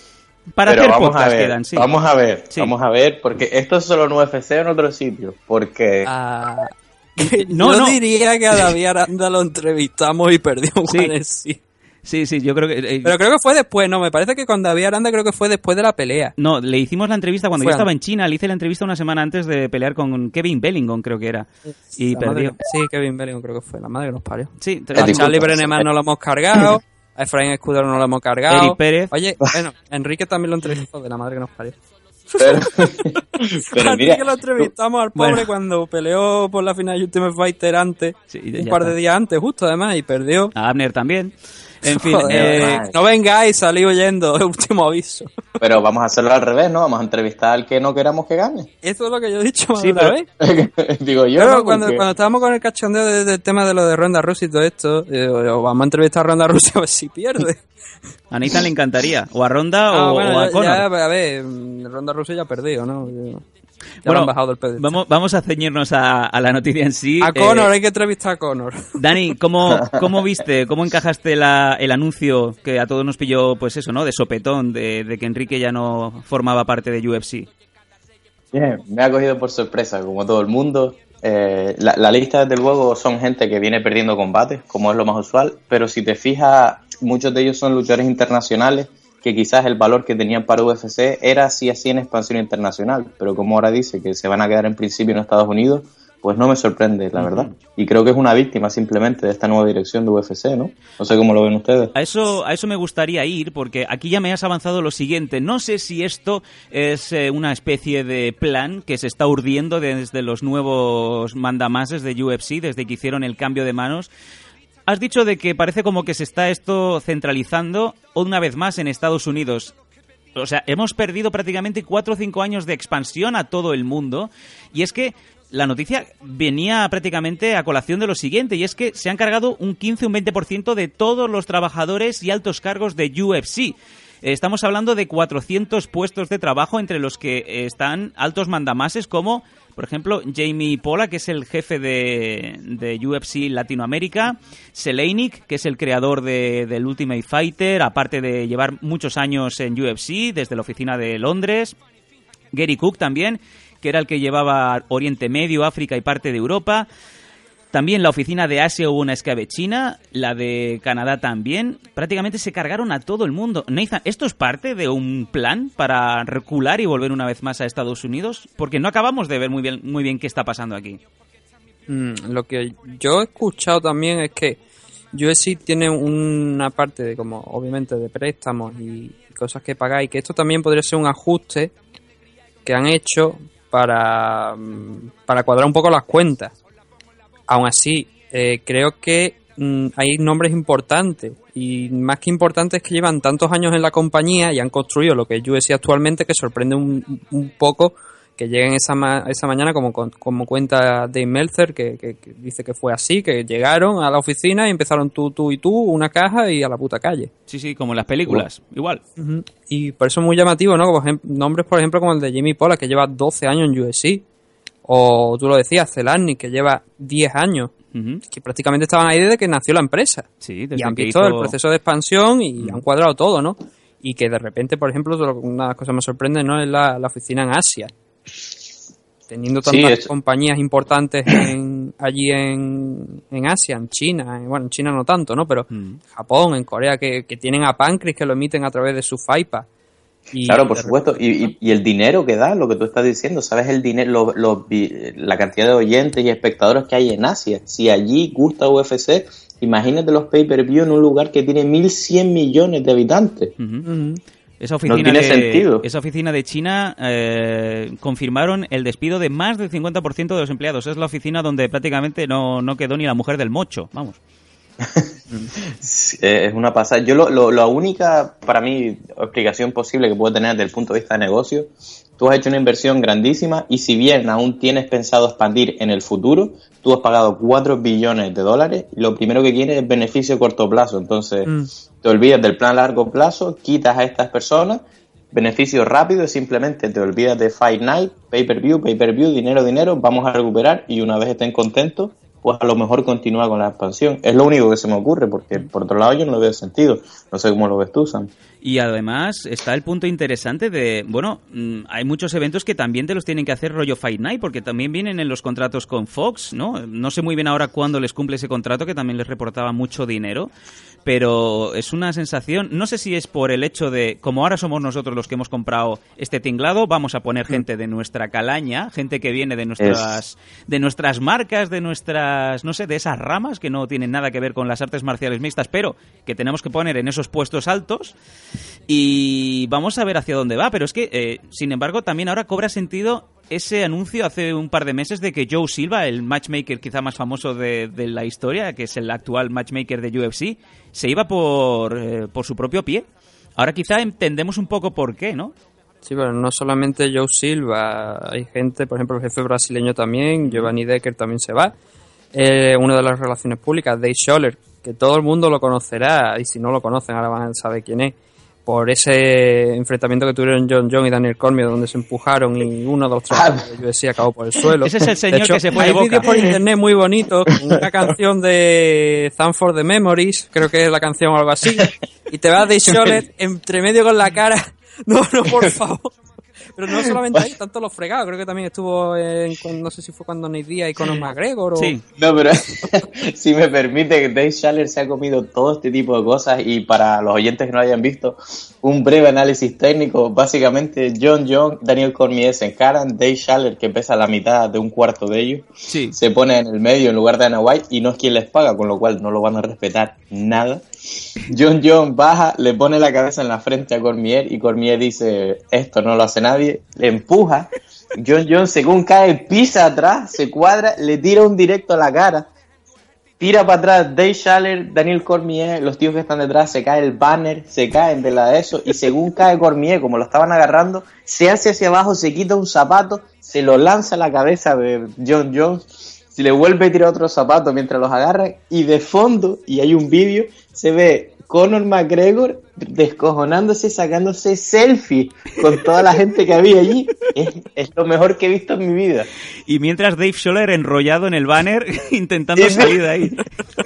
Para Pero hacer vamos a podcast ver, quedan, sí. vamos a ver, Sí. vamos a ver, porque esto es solo en UFC o en otro sitio, porque... Ah, No, yo no. diría que a David Aranda lo entrevistamos y perdió un sí. Sí, sí, yo creo que... eh, Pero creo que fue después, no, me parece que con David Aranda creo que fue después de la pelea. No, le hicimos la entrevista cuando Fue yo estaba en. China, le hice la entrevista una semana antes de pelear con Kevin Bellingham, creo que era. Y La perdió. sí, Kevin Bellingham creo que fue, la madre que nos parió. Sí, a disculpa. Charlie Brenneman no lo hemos cargado, a Efraín Escudero no lo hemos cargado. Eric Pérez. Oye, bueno, Enrique también lo entrevistó de la madre que nos parió. Pero, pero mira, que lo entrevistamos al pobre Bueno. cuando peleó por la final de Ultimate Fighter antes, un ya par está. de días antes, justo además, y perdió. A Abner también. En fin, Joder, eh, no vengáis, salí huyendo, último aviso. pero vamos a hacerlo al revés, ¿no? Vamos a entrevistar al que no queramos que gane. Eso es lo que yo he dicho más Sí, de pero- vez. Digo yo, Pero ¿no? cuando, Porque- cuando estábamos con el cachondeo de- del tema de lo de Ronda Rousey y todo esto, eh, vamos a entrevistar a Ronda Rousey a ver si pierde. a Nathan le encantaría. O a Ronda Ah, o, bueno, o a ya- Conor. ya, a ver, Ronda Rousey ya ha perdido, ¿no? Bueno, han bajado el. Vamos, vamos a ceñirnos a, a la noticia en sí. A Eh, Conor, hay que entrevistar a Conor. Dani, ¿cómo, ¿cómo viste, cómo encajaste la- el anuncio que a todos nos pilló, pues eso, ¿no? De sopetón, de, de que Enrique ya no formaba parte de UFC. Bien, me ha cogido por sorpresa, como todo el mundo. Eh, la, la lista, desde luego, son gente que viene perdiendo combates, como es lo más usual, pero si te fijas, muchos de ellos son luchadores internacionales, que quizás el valor que tenían para UFC era así así en expansión internacional, pero como ahora dice que se van a quedar en principio en Estados Unidos, pues no me sorprende, la verdad. Y creo que es una víctima simplemente de esta nueva dirección de UFC, ¿no? No sé cómo lo ven ustedes. A eso, a eso me gustaría ir, porque aquí ya me has avanzado lo siguiente. No sé si esto es eh, una especie de plan que se está urdiendo desde los nuevos mandamases de UFC, desde que hicieron el cambio de manos. Has dicho de que parece como que se está esto centralizando una vez más en Estados Unidos. O sea, hemos perdido prácticamente cuatro o cinco años de expansión a todo el mundo. Y es que la noticia venía prácticamente a colación de lo siguiente, y es que se han cargado un 15 un 20% de todos los trabajadores y altos cargos de UFC. Estamos hablando de 400 puestos de trabajo entre los que están altos mandamases como, por ejemplo, Jamie Pola, que es el jefe de, de UFC Latinoamérica, Seleinik, que es el creador de, del Ultimate Fighter, aparte de llevar muchos años en UFC, desde la oficina de Londres, Gary Cook también, que era el que llevaba Oriente Medio, África y parte de Europa. También la oficina de Asia hubo una escabechina, la de Canadá también. Prácticamente se cargaron a todo el mundo. Nathan, ¿esto es parte de un plan para recular y volver una vez más a Estados Unidos? Porque no acabamos de ver muy bien, muy bien qué está pasando aquí. Mm, lo que yo he escuchado también es que UFC tiene una parte de como obviamente de préstamos y cosas que pagar y que esto también podría ser un ajuste que han hecho para, mm, para cuadrar un poco las cuentas. Aún así, eh, creo que mm, hay nombres importantes y más que importantes que llevan tantos años en la compañía y han construido lo que es UFC actualmente que sorprende un, un poco que lleguen esa, ma- esa mañana como, como cuenta Dave Meltzer que, que- que dice que fue así, que llegaron a la oficina y empezaron tú, tú y tú, una caja y a la puta calle. Sí, sí, como en las películas, igual. Y por eso es muy llamativo, ¿no? Como nombres, por ejemplo, como el de Jimmy Pola, que lleva 12 años en UFC. O tú lo decías, Zelani, que lleva 10 años. Que prácticamente estaban ahí desde que nació la empresa. Sí, y han visto el proceso de expansión y han cuadrado todo, ¿no? Y que de repente, por ejemplo, lo- una de las cosas que me sorprende, ¿no? Es la, la oficina en Asia. Teniendo Sí, tantas es- compañías importantes en- allí en, en Asia, en China, en- bueno, en China no tanto, ¿no? Pero Japón, en Corea, que, que tienen a Pancris que lo emiten a través de su FAIPA. Y claro, por supuesto. Y, y- y el dinero que da, lo que tú estás diciendo, ¿sabes? el dinero, lo- lo vi- La cantidad de oyentes y espectadores que hay en Asia. Si allí gusta UFC, imagínate los pay-per-view en un lugar que tiene 1.100 millones de habitantes. Esa oficina, No tiene de, sentido. esa oficina de China eh, confirmaron el despido de más del 50% de los empleados. Es la oficina donde prácticamente no, no quedó ni la mujer del mocho. Vamos. Eh, es una pasada. Yo lo, lo- la única, para mí, explicación posible que puedo tener desde el punto de vista de negocio, tú has hecho una inversión grandísima y si bien aún tienes pensado expandir en el futuro, tú has pagado 4 billones de dólares y lo primero que quieres es beneficio a corto plazo. Entonces, Mm. te olvidas del plan a largo plazo, quitas a estas personas, beneficio rápido y simplemente te olvidas de Fight Night, pay-per-view, pay-per-view, dinero, dinero, vamos a recuperar y una vez estén contentos, pues a lo mejor continúa con la expansión. Es lo único que se me ocurre, porque por otro lado yo no le veo sentido. No sé cómo lo ves tú, Sam. Y además está el punto interesante de, bueno, mm, hay muchos eventos que también te los tienen que hacer rollo Fight Night, porque también vienen en los contratos con Fox, ¿no? No sé muy bien ahora cuándo les cumple ese contrato, que también les reportaba mucho dinero, pero es una sensación, no sé si es por el hecho de, como ahora somos nosotros los que hemos comprado este tinglado, vamos a poner gente de nuestra calaña, gente que viene de nuestras, de nuestras marcas, de nuestras, no sé, de esas ramas que no tienen nada que ver con las artes marciales mixtas, pero que tenemos que poner en esos puestos altos y vamos a ver hacia dónde va. Pero es que, eh, sin embargo, también ahora cobra sentido ese anuncio hace un par de meses de que Joe Silva, el matchmaker quizá más famoso de, la historia, que es el actual matchmaker de UFC, se iba por, eh, por su propio pie. Ahora quizá entendemos un poco por qué, ¿no? Sí, pero no solamente Joe Silva, hay gente, por ejemplo, el jefe brasileño también, Giovanni Decker también se va. Eh, una de las relaciones públicas, Dave Scholler, que todo el mundo lo conocerá, y si no lo conocen, ahora van a saber quién es, por ese enfrentamiento que tuvieron John John y Daniel Cormier, donde se empujaron y uno de los tres de UFC acabó por el suelo. Ese es el señor De hecho, que se fue de Hay boca. vídeos por internet muy bonitos, con una canción de Thank the Memories, creo que es la canción o algo así, y te va Dave Scholler entre medio con la cara. No, no, por favor. Pero no solamente ahí, tanto los fregados. Creo que también estuvo en, no sé si fue cuando Nate Díaz y Conor McGregor. O... No, pero si me permite, Dave Schaller se ha comido todo este tipo de cosas y para los oyentes que no lo hayan visto, un breve análisis técnico. Básicamente, John John, Daniel Cormier se encaran, Dave Schaller, que pesa la mitad de un cuarto de ellos, se pone en el medio en lugar de Ana White y no es quien les paga, con lo cual no lo van a respetar nada. John John baja, le pone la cabeza en la frente a Cormier y Cormier dice, esto no lo hace nadie, le empuja. John John, según cae, pisa atrás, se cuadra, le tira un directo a la cara. Tira para atrás Dave Schaller, Daniel Cormier, los tíos que están detrás, se cae el banner, se caen de la de eso, y según cae Cormier, como lo estaban agarrando, se hace hacia abajo, se quita un zapato, se lo lanza a la cabeza de John Jones, se le vuelve a tirar otro zapato mientras los agarran, y de fondo, y hay un vídeo, se ve Conor McGregor descojonándose, sacándose selfie con toda la gente que había allí. Es, es lo mejor que he visto en mi vida. Y mientras Dave Scholler enrollado en el banner intentando salir de ahí.